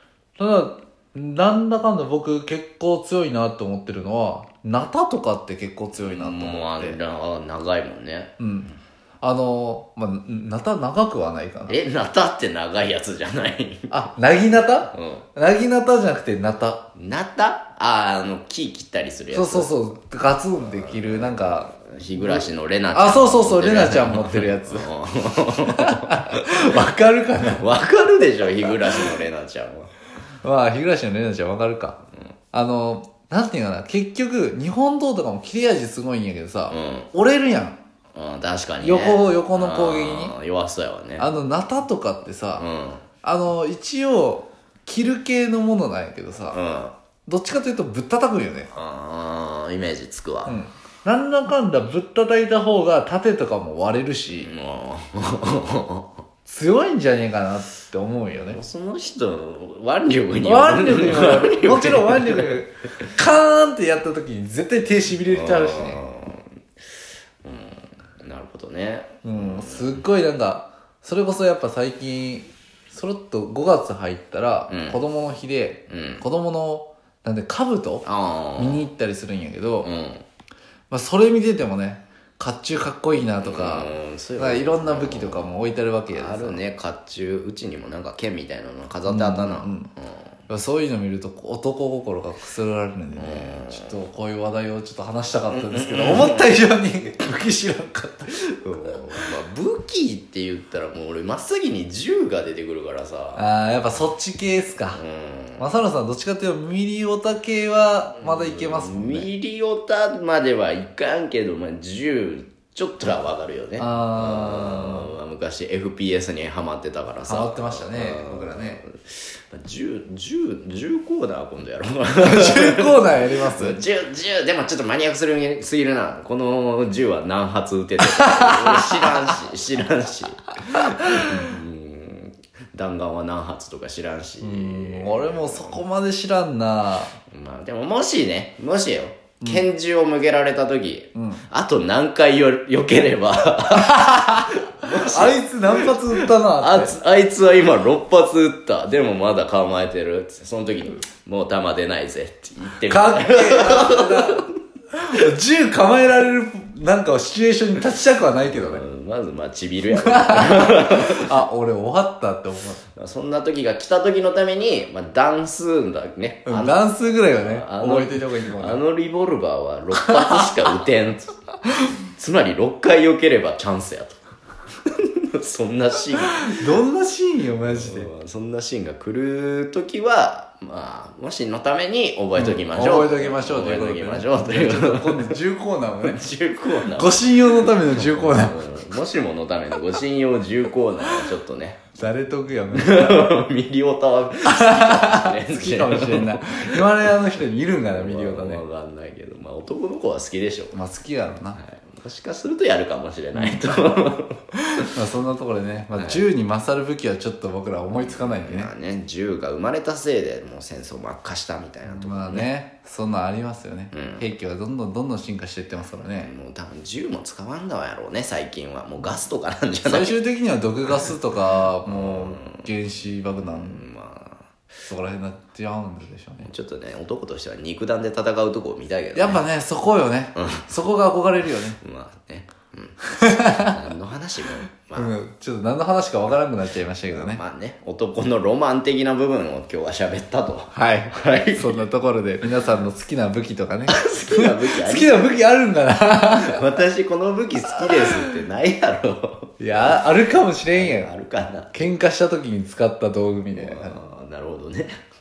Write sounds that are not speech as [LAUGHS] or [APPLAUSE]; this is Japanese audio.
な。ただ、なんだかんだ僕結構強いなと思ってるのは、ナタとかって結構強いなともう思あっれて。な長いもんねうん。あの、まあ、ナタ長くはないかな。えナタって長いやつじゃない [LAUGHS] あ、なぎナタうなぎナタじゃなくてナタ。んナタあーあの木切ったりするやそうつそうそうガツンできるなんか日暮らしのレナちゃんあそうそうそうレナちゃんん持ってるや [LAUGHS] つわかるかな [LAUGHS] わかるでしょ日暮らしのレナちゃんはまあ日暮らしのレナちゃんわかるか、あのなんていうかな結局日本刀とかも切れ味すごいんやけどさ、折れるやんうん確かにね横横の攻撃にに弱そうやわねあのナタとかってさ、うんあの一応切る系のものなんやけどさ、うんどっちかというとぶったたくんよねあーイメージつくわ、うんなんだかんだぶったたいた方が縦とかも割れるしも強いんじゃねえかなって思うよねうその人の腕力腕に力にも [LAUGHS] よ腕力るもちろん腕力にもよるカーンってやった時に絶対手しびれちゃうしねうんなるほどねうんすっごいなんかそれこそやっぱ最近そろっと5月入ったらうん子供の日でうん子供のなんで兜あ見に行ったりするんやけど、あうんまあ、それ見ててもね甲冑かっこいいなとか,、うんそういいうこといろんな武器とかも置いてあるわけやあでるね甲冑うちにもなんか剣みたいなの飾ってあったうなんさそういうの見ると男心がくすぐられるんでねちょっとこういう話題をちょっと話したかったんですけど思った以上に武器知らんかったうんまあ、武器って言ったらもう俺真っ先に銃が出てくるからさああ、やっぱそっち系っすかう。んマサノさん、どっちかっていうとミリオタ系はまだいけますもんね。ミリオタまではいかんけど、まあ、銃ちょっとはわかるよねあうん昔 FPS にハマってたからさハマってましたねうん僕らね銃銃銃コーナー今度やろう中コーナーやります銃銃でもちょっとマニアックするすぎるなこの銃は何発撃てて俺知らんし [LAUGHS] 知らんしうん弾丸は何発とか知らんしうん、俺もそこまで知らんなまあでももしねもしよ拳銃を向けられた時、んあと何回よ避ければあいつ何発撃ったなあつあいつは今6発撃ったでもまだ構えてるつってその時に「もう弾出ないぜ」って言ってみたかっけえな銃構えられる、なんかシチュエーションに立ちたくはないけどうね。んまずまあちびるやろあ、俺終わったって思う。 [LAUGHS] そんな時が来た時のために、まあ、段数だね。うんあの乱数ぐらいはね、あの覚えておいた方がいいと思うあね。のリボルバーは6発しか撃てん。 [LAUGHS] つまり6回避ければチャンスやと。 [LAUGHS] そんなシーどんなシーンよ、マジで。ン、そんなシーンが来る時は、まあ、もしのために覚えときましょう。覚えときましょうということで覚えとね。きましょうというちこょっと今度重コーナーをね [LAUGHS] とで。。重 [LAUGHS] コーナー護身用のための重コーナー。うんもしものためのご信用重コーナーはちょっとね、 [LAUGHS] 誰とくやめミリオタは好きかもしれん [LAUGHS] ない。ヒマラヤの人にいるんかな、ミリオタね。わかんないけど、まあ男の子は好きでしょ。まあ好きやろな。はいもしかするとやるかもしれない [LAUGHS] と。まあそんなところでね、まはあ、い銃に勝る武器はちょっと僕ら思いつかないんでねまあね、銃が生まれたせいでもう戦争も悪化したみたいなとこまあねそんなんありますよね、うん兵器はどんどんどんどん進化していってますからね、もう多分銃も使わんだわやろうね、最近は。もうガスとかなんじゃない最終的には毒ガスとかもう原子爆弾まそこら辺になっちゃうんでしょうねあ、ちょっとね、男としては肉弾で戦うとこを見たいけど、ね。やっぱねそこよね、そこが憧れるよね、まあね。 [LAUGHS] うん。何の話も、まあ、うん、ちょっと何の話かわからなくなっちゃいましたけどねまあね、男のロマン的な部分を今日は喋ったと。好はい、はいそんなところで皆さんの好きな武器とかねきな武器あ好りきな武器あるんかな [LAUGHS] 私この武器好きですってないやろ。 [LAUGHS] いやあるかもしれんやんあるかな。喧嘩した時に使った道具みたいな感じあーなるほどね。